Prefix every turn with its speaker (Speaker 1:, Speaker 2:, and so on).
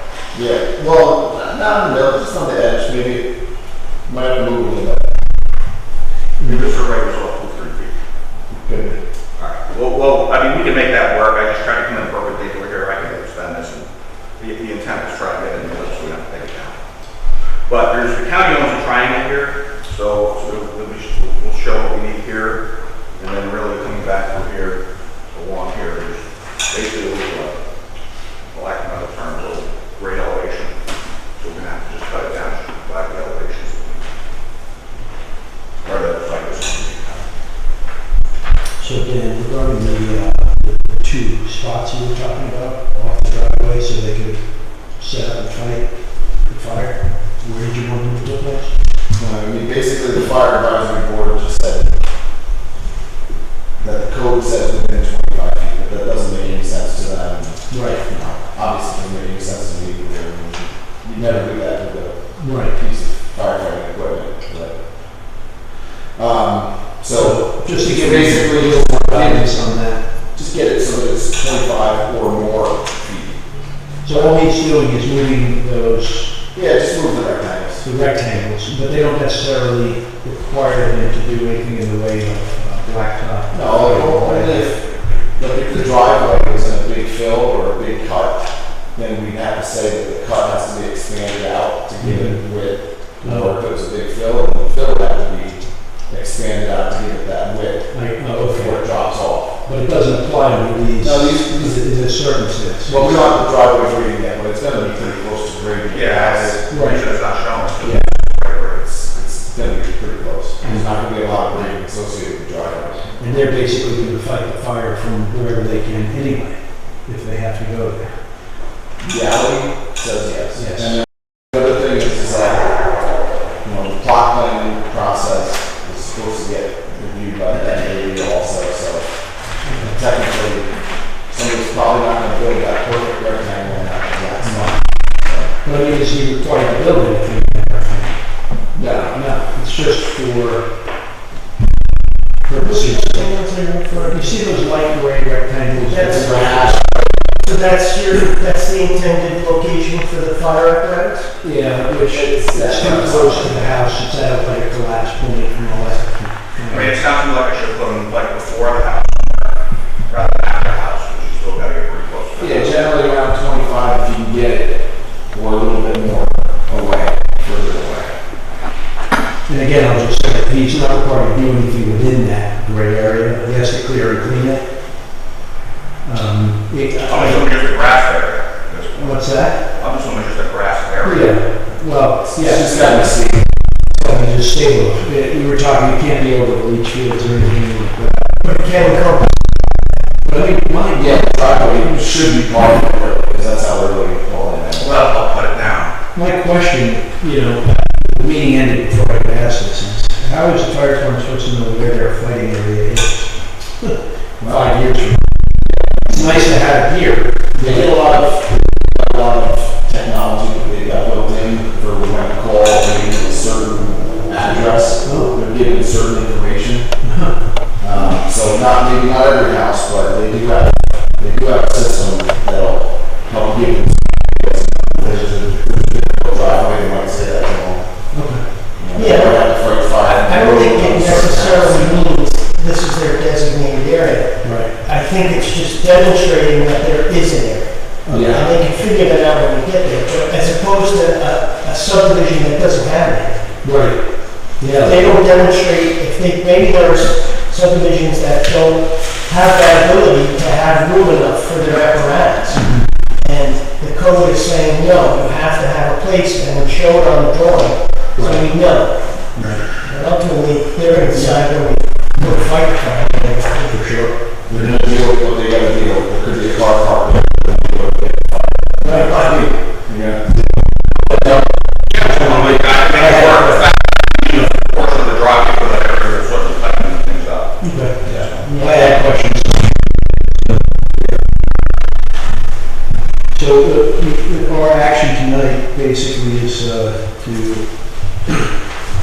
Speaker 1: Yeah, well, not know, just on the edge, maybe, might have moved a little
Speaker 2: Because her rate was off to three feet.
Speaker 1: bit.
Speaker 2: All right, well, well, I mean, we can make that work, I just tried to come in perpendicular here, I can understand this, and the, the intent was try to get in the middle, so we don't take it down. But there's, the county owns a triangle here, so, so we'll, be- we'll show what we need here, and then really coming back from here, along here, there's basically a little, uh, for lack of another term, a little grade elevation, so we're gonna have to just cut it down, by the elevations. Or that's like this.
Speaker 3: So Dan, regarding the, uh, the two spots you were talking about off the driveway so they could set up and fight the fire, where did you want them to look like?
Speaker 1: I mean, Uh, basically, the fire advisory board just said that the code says within twenty-five feet, but that doesn't make any sense to them.
Speaker 3: Right,
Speaker 1: Obviously, doesn't make any sense to me, either. you never do that with a
Speaker 3: right.
Speaker 1: piece of firefighting equipment, but, um, so,
Speaker 3: Just to give you
Speaker 1: basically, just want to-
Speaker 3: guidance on that.
Speaker 1: just get it so that it's twenty-five or more feet.
Speaker 3: So all he's doing is moving those,
Speaker 1: Yeah, just move the rectangles.
Speaker 3: the rectangles, but they don't necessarily require them to do anything in the way of uh, blacktop.
Speaker 1: No, only if, like, if the driveway was in a big fill or a big cut, then we'd have to say that the cut has to be expanded out to give it width.
Speaker 3: Oh.
Speaker 1: Or if it was a big fill, then the fill would have to be expanded out to give it that width
Speaker 3: Like, oh,
Speaker 1: before
Speaker 3: okay.
Speaker 1: it drops off.
Speaker 3: But it doesn't apply to these,
Speaker 1: No, these- these-
Speaker 3: in this circumstance.
Speaker 1: Well, we don't have the driveway reading yet, but it's gonna be pretty close to grade.
Speaker 2: Yeah,
Speaker 3: Right.
Speaker 2: right, that's not shown.
Speaker 1: Yeah. It's, it's gonna be pretty close. There's not gonna be a lot of grading associated with driveways.
Speaker 3: And they're basically going to fight the fire from wherever they can anyway, if they have to go there.
Speaker 1: Galley says yes. And
Speaker 3: Yes.
Speaker 1: then the other thing is, is that, you know, the plot planning process is supposed to get reviewed by the NAB also, so technically, somebody's probably not gonna build that perfect rectangle in that exact spot.
Speaker 3: But I mean, is he required to build anything in that area?
Speaker 1: No.
Speaker 3: No, it's just for purposes of, you see those light gray rectangles?
Speaker 4: That's
Speaker 3: Those
Speaker 1: Right.
Speaker 3: are-
Speaker 4: So that's your, that's the intended location for the fire apparatus?
Speaker 3: Yeah, which it's
Speaker 1: It's that
Speaker 3: too
Speaker 1: kind of
Speaker 3: close
Speaker 1: stuff.
Speaker 3: to the house, it's at like a collapse point and all
Speaker 2: I mean,
Speaker 3: that.
Speaker 2: it sounds like I should put them like before the house, rather than after the house, which is still gotta get pretty close. to it.
Speaker 1: Yeah, generally around twenty-five if you can get it, or a little bit more away, further away.
Speaker 3: And again, I'll just say, that he's not required to do anything within that gray area, he has to clear and clean it. Um, it-
Speaker 2: I'm assuming just a grass area. at this point.
Speaker 3: What's that?
Speaker 2: I'm assuming just a grass area.
Speaker 3: Yeah, well,
Speaker 1: Yeah,
Speaker 3: yeah,
Speaker 1: it's just gotta be seen.
Speaker 3: I mean, just stable. Yeah, We were talking, you can't be over the leach fields or anything like that.
Speaker 4: But again, the company
Speaker 3: But I mean, my,
Speaker 1: Yeah, the driveway should be part of it, because that's how we're really calling it.
Speaker 2: Well, I'll put it down.
Speaker 3: my question, you know, the meeting ended before I could ask this, is how is the fire department supposed to know where their fighting area is? Five years from now. It's nice to have it here.
Speaker 1: They get a lot of, a lot of technology that they got built in for when I call, maybe a certain address, they're given certain information. Um, so not, maybe not every house, but they do have, they do have a system that'll help give them. There's a, there's a driveway, they might say that, you know. You know, they don't have to fight fire.
Speaker 4: I don't think it necessarily means this is their designated area.
Speaker 3: Right.
Speaker 4: I think it's just demonstrating that there is an area.
Speaker 1: Yeah.
Speaker 4: And they can figure that out when we get there, but as opposed to a, a subdivision that doesn't have it.
Speaker 3: Right.
Speaker 4: They
Speaker 3: Yeah.
Speaker 4: don't demonstrate, if they, maybe there's subdivisions that don't have that ability to have room enough for their apparatus. And the code is saying, no, you have to have a place, and we show it on the drawing, so we know. And ultimately, they're inside when we put a fire truck in there.
Speaker 3: For sure.
Speaker 1: They're gonna deal with what they gotta deal, with. it could be a car park, it could be a. Yeah.
Speaker 2: I'm like, I can make it work, the fact, that, you know, the portion of the driveway, for that area, there's sort of tightening things up.
Speaker 3: I had questions. So uh, we- we- our action tonight basically is uh, to